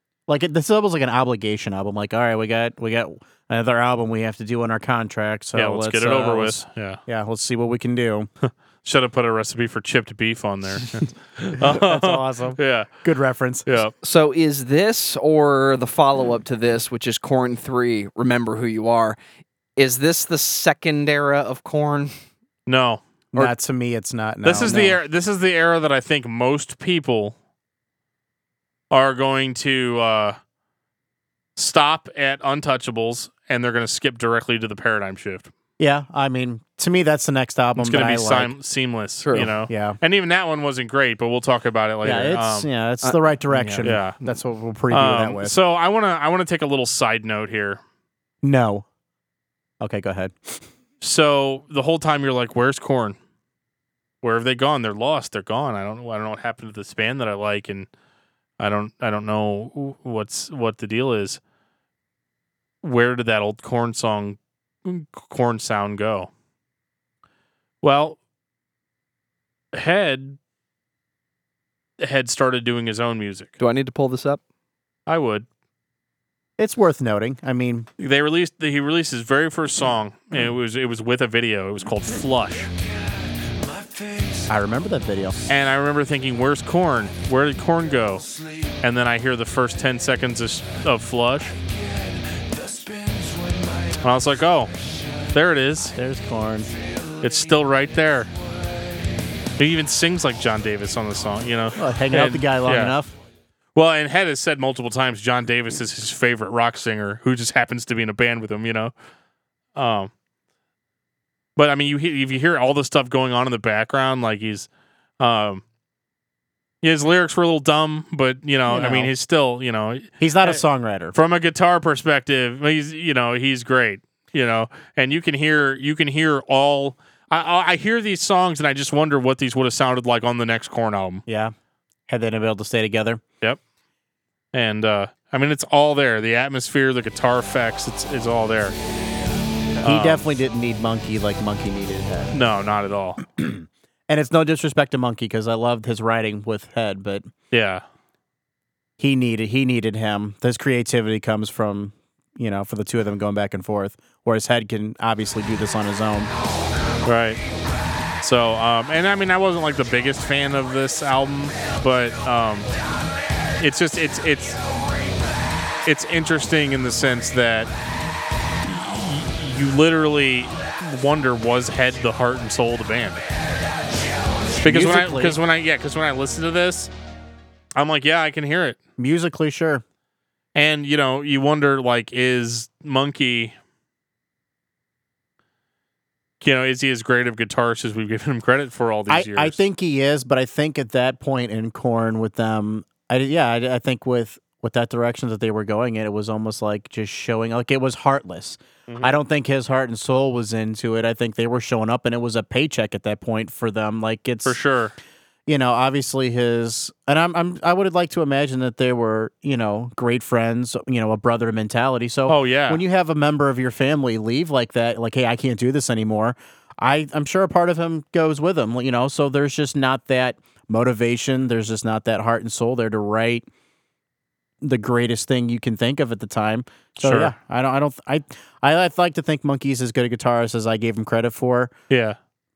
Like it, this album's like an obligation album. Like, all right, we got we got another album we have to do on our contract. So yeah, let's, get it uh, over let's- with. Yeah. Yeah, let's see what we can do. Should have put a recipe for chipped beef on there. That's awesome. yeah. Good reference. Yeah. So is this or the follow-up to this, which is Corn 3, Remember Who You Are, is this the second era of Corn? No. Not to me, it's not. No, this is the no. era, this is the era that I think most people are going to uh, stop at Untouchables and they're going to skip directly to the paradigm shift. Yeah, I mean, to me, that's the next album. It's going to that be I like. seam- seamless, True. you know. Yeah, And even that one wasn't great, but we'll talk about it later. yeah, it's Um, yeah, it's uh, the right direction. yeah. that's what we'll preview that um, with. so I want to I want to take a little side note here. no. Okay, go ahead. So the whole time you're like, "Where's Corn? Where have they gone? They're lost. They're gone. I don't know. I don't know what happened to this band that I like, and I don't I don't know what's what the deal is. Where did that old Corn song, Corn sound go? Well, Head had started doing his own music. Do I need to pull this up? I would. It's worth noting. I mean, They released he released his very first song, and it was it was with a video. It was called Flush. I remember that video. And I remember thinking, where's Corn? Where did Corn go? And then I hear the first 10 seconds of, of Flush. And I was like, oh, there it is. There's Corn. It's still right there. He even sings like John Davis on the song, you know? Well, Oh, hanging out with the And- guy long yeah. enough. Well, and Head has said multiple times John Davis is his favorite rock singer who just happens to be in a band with him, you know. Um But I mean you hear if you hear all the stuff going on in the background, like he's um yeah, his lyrics were a little dumb, but you know, You I mean know. he's still, you know, He's not a Hey. songwriter. from a guitar perspective, he's you know, he's great. You know, and you can hear you can hear all I- I, I hear these songs and I just wonder what these would have sounded like on the next Corn album. Yeah, had they been able to stay together. and uh, I mean it's all there. The atmosphere, the guitar effects, it's it's all there. Um, He definitely didn't need Monkey like Monkey needed Head. No, not at all. And it's no disrespect to Monkey because I loved his writing with Head, but Yeah. he needed he needed him. This creativity comes from you know for the two of them going back and forth, whereas Head can obviously do this on his own. Right. So, um, and I mean, I wasn't like the biggest fan of this album, but um, it's just it's it's it's interesting in the sense that y- you literally wonder was Head the heart and soul of the band? Because when I Musically. because when I yeah because when I listen to this, I'm like yeah I can hear it. Musically, sure. And you know, you wonder like, is Monkey, you know, is he as great of a guitarist as we've given him credit for all these I, years? I think he is, but I think at that point in Corn with them, I yeah, I, I think with with that direction that they were going in, it was almost like just showing like it was heartless. Mhm. I don't think his heart and soul was into it. I think they were showing up, and it was a paycheck at that point for them. Like it's for sure. you know, obviously his and I'm I'm I would like to imagine that they were, you know, great friends, you know, a brother mentality. So Oh yeah, when you have a member of your family leave like that, like, hey, I can't do this anymore, I, I'm sure a part of him goes with him, you know. So there's just not that motivation, there's just not that heart and soul there to write the greatest thing you can think of at the time. So Sure. yeah, I don't I don't I I I'd like to think Monkey's as good a guitarist as I gave him credit for, yeah,